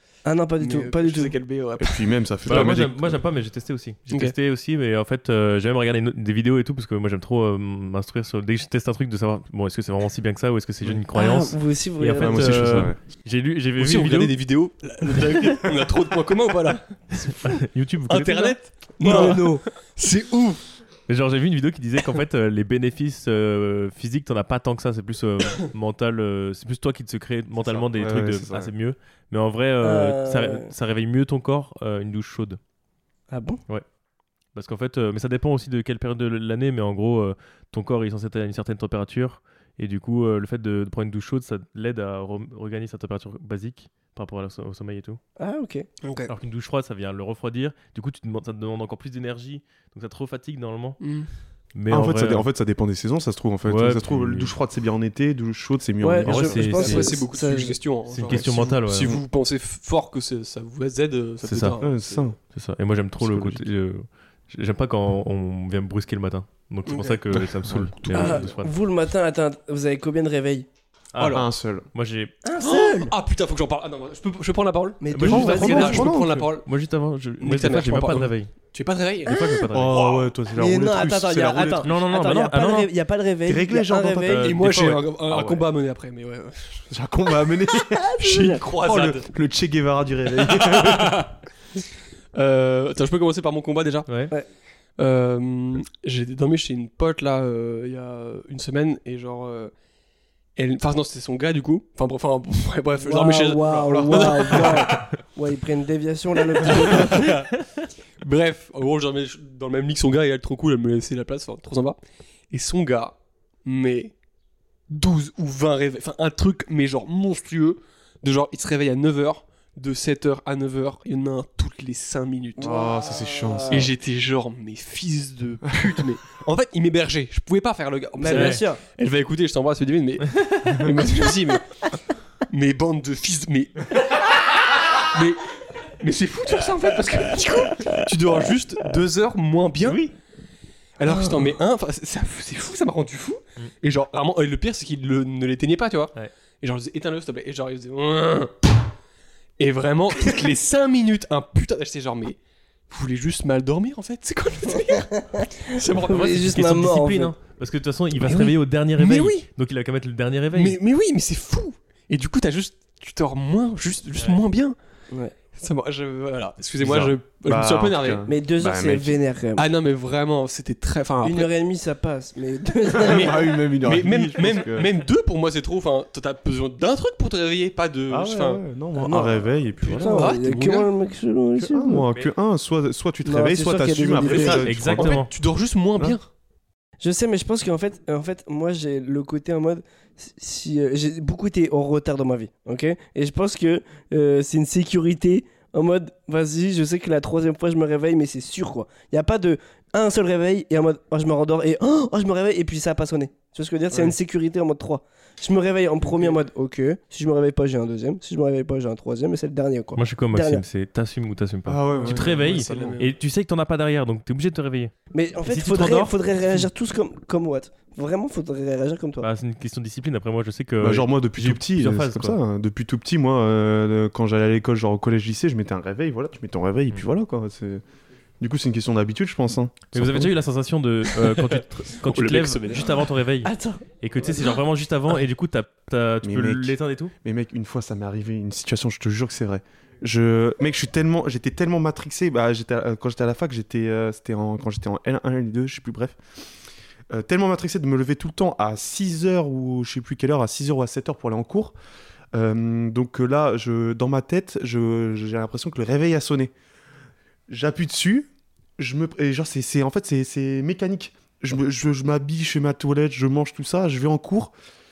Ah non, pas du Mais, tout, euh, pas du je tout. sais quel bé, ouais. Et puis même, ça fait. Bah, ça moi, met des- j'aime, moi, j'aime pas, mais j'ai testé aussi. J'ai Ok. testé aussi, mais en fait, euh, j'ai même regardé no- des vidéos et tout, parce que moi j'aime trop euh, m'instruire sur. Dès que je teste un truc, de savoir, bon, est-ce que c'est vraiment si bien que ça, ou est-ce que c'est juste une croyance Ah, vous aussi, vous Et en regardez. Ouais, moi fait, aussi, je fais ça, euh, ouais. J'ai lu, j'ai vu Aussi, une on vidéo. regardait des vidéos. Là, on a trop de points communs ou pas là YouTube, vous connaissez ça Internet Non, Non, non. c'est ouf Mais genre, j'ai vu une vidéo qui disait qu'en fait, euh, les bénéfices euh, physiques, t'en as pas tant que ça. C'est plus euh, mental. euh, c'est plus toi qui te se crée mentalement des Ouais, trucs ouais, de. c'est ça, ah, ouais. c'est mieux. Mais en vrai, euh, Euh, ça, ré- ça réveille mieux ton corps, euh, une douche chaude. Ah bon Parce qu'en fait, euh, mais ça dépend aussi de quelle période de l'année, mais en gros, euh, ton corps il est censé être à une certaine température, et du coup, euh, le fait de, de prendre une douche chaude, ça l'aide à re- regagner sa température basique par rapport à la so- au sommeil et tout. Ah ok. Alors qu'une douche froide, ça vient le refroidir, du coup, tu te demandes- ça te demande encore plus d'énergie, donc ça te refatigue normalement. Hmm. Mais Ah, en, en, fait, vrai, ça, dé- en fait, ça dépend des saisons, ça se trouve. En fait, Ouais, ça se trouve, puis- douche froide c'est bien en été, douche chaude c'est mieux Ouais, en vrai, je, c'est- je pense c'est- que Ouais, c'est beaucoup de ça- suggestions. hein. c'est une Genre, question si mentale, vous- ouais. Si vous pensez f- fort que c'est- ça vous aide, euh, ça C'est peut ça. être été. un- Ouais, c'est ça. c'est ça. Et moi, j'aime trop le côté. Psychologique. euh, J'aime pas quand on vient me brusquer le matin, donc c'est pour Ok. ça que ça me saoule. les, euh, Ah, douches froides. vous le matin, attends, vous avez combien de réveils Ah, Un seul. moi, j'ai. Un seul. Ah putain, faut que j'en parle. Ah non, je peux, je peux prendre la parole Ah, Mais Bah, deux, juste vas-y, après, vas-y. Léna, je peux prendre la parole. Moi, juste avant, je... moi, Nique ta des fois, mère, j'ai je même prends pas de pas. réveil. Tu es pas de réveil Des fois, j'ai pas de réveil. Oh ouais, toi c'est la Mais roulette non, russe, attends, c'est y a- la roulette attends. Non, non, non, Attends, bah il n'y non, a, ah, pas de non, non. réveil- y a pas de réveil. T'es réglé, y a genre, un dans ta réveil. Et tête. Euh, des moi fois, j'ai ouais. un, un- un ouais. combat à mener après, mais ouais. ouais. J'ai un combat à mener. Ah, Ah, J'ai une Oh, croisade. le, le Che Guevara du réveil. Euh, attends, je peux commencer par mon combat déjà Ouais. Ouais. Euh, j'ai dormi chez une pote là euh, il y a une semaine et genre. euh, elle... Enfin, non, c'était son gars du coup. Enfin, bref, enfin, ouais, bref je dormais Waouh, chez waouh, Voilà. waouh, waouh. Ouais, ils prennent déviation là, le petit. Bref, en gros, je dormais dans le même lit que son gars et elle, trop cool, elle me laissait la place, enfin, trop sympa. Et son gars, mais 12 ou 20 réveils, enfin, un truc, mais genre monstrueux, de genre, il se réveille à 9h, de 7h à 9h, il y en a un toutes les 5 minutes. Oh, ça c'est chiant ça. Et j'étais genre, mais fils de pute, mais en fait, il m'hébergeait, je pouvais pas faire le gars. Bah, Elle- bien vrai. sûr. Elle va écouter, je t'embrasse, Ludivine, mais. mais moi, je me dis, mais. Mais bande de fils, de- mais. mais. Mais c'est fou tout ça en fait, parce que du coup, tu dors juste deux heures moins bien. Oui. Alors que si t'en mets un, enfin, c'est ça- c'est fou, ça m'a rendu fou. Et genre, vraiment, et le pire, c'est qu'il le- ne l'éteignait pas, tu vois. Ouais. Et genre, je disais, éteins-le, s'il te plaît. Et genre, il faisait. Et vraiment, toutes les cinq minutes, un putain. J'étais genre, mais. Vous voulez juste mal dormir en fait C'est quoi le délire C'est bon. Pour moi, c'est juste juste une question ma de mort, en discipline. fait. hein. Parce que de toute façon, il va Mais se oui. réveiller au dernier réveil. Mais oui Donc il va quand même être le dernier réveil. mais, mais oui, mais c'est fou Et du coup, t'as juste. Tu dors moins, juste, juste moins bien. Ouais. Ça, m'a- je, voilà, excusez-moi, Bizarre. je, je me suis un peu énervé. Mais deux heures, Bah, c'est mec. vénère quand même. Ah non, mais vraiment, c'était très. Enfin, après- Une heure et demie, ça passe. Mais deux heures. mais- Ah oui, même une heure mais et demie, même, je pense même, que- même deux pour moi c'est trop. Enfin, t'as- t'as besoin d'un truc pour te réveiller, pas de. euh, Ah ouais, enfin, ouais, non, moi, non. un réveil et puis voilà. Putain, Ah, il y a t'es Ah, que moi mon le mec chelou Que ici. un, moi, Mais- que un. Soit, soit tu te Non, réveilles, c'est soit sûr qu'il y a t'assumes, des après individus. ça, tu En Exactement. fait, tu dors juste moins bien. Je sais, mais je pense qu'en fait, en fait, moi j'ai le côté en mode si euh, j'ai beaucoup été en retard dans ma vie, ok. Et je pense que euh, c'est une sécurité en mode vas-y, je sais que la troisième fois je me réveille, mais c'est sûr quoi. Il y a pas de un seul réveil et en mode oh je me rendors et oh, oh, je me réveille et puis ça a pas sonné. Tu vois ce que je veux dire C'est une sécurité en mode 3 Je me réveille en premier en mode ok. Si je me réveille pas, j'ai un deuxième. Si je me réveille pas, j'ai un troisième. Et c'est le dernier quoi. Moi, je suis comme Maxime, Dernière. c'est t'assumes ou t'assumes pas. Ah ouais, tu te ouais, réveilles ouais, c'est la même. et tu sais que t'en as pas derrière, donc t'es obligé de te réveiller. Mais en Et fait, si tu te faudrait, rendors faudrait réagir tous comme comme Watt. Vraiment, faudrait réagir comme toi. Bah, c'est une question de discipline. Après, moi, je sais que. Bah, genre moi depuis euh, j'ai eu tout petit, plusieurs euh, c'est phases, comme quoi. ça. hein. Depuis tout petit, moi, euh, quand j'allais à l'école, genre au collège, lycée, je mettais un réveil. Voilà, tu mets ton Mm. réveil et puis voilà quoi. c'est- Du coup, c'est une question d'habitude, je pense. hein. Mais vous avez déjà eu la sensation de. euh, quand tu te, quand tu Le te mec lèves se vénère. juste avant ton réveil. Attends. Et que tu sais, c'est genre vraiment juste avant, et du coup, t'as- t'as- tu Mais peux mec. l'éteindre et tout. Mais mec, une fois, ça m'est arrivé une situation, je te jure que c'est vrai. Je, mec, je suis tellement, j'étais tellement matrixé. Bah, j'étais à- euh, quand j'étais à la fac, j'étais, euh, c'était en, quand j'étais en L1, L2, je sais plus, bref. Euh, tellement matrixé de me lever tout le temps à 6h ou je sais plus quelle heure, à 6h ou à 7h pour aller en cours. Euh, donc euh, là, je, dans ma tête, je- j'ai l'impression que le réveil a sonné. J'appuie dessus, je me, et genre, c'est, c'est- en fait, c'est- c'est mécanique. Je, me- je, je m'habille, je fais ma toilette, je mange tout ça, je vais en cours.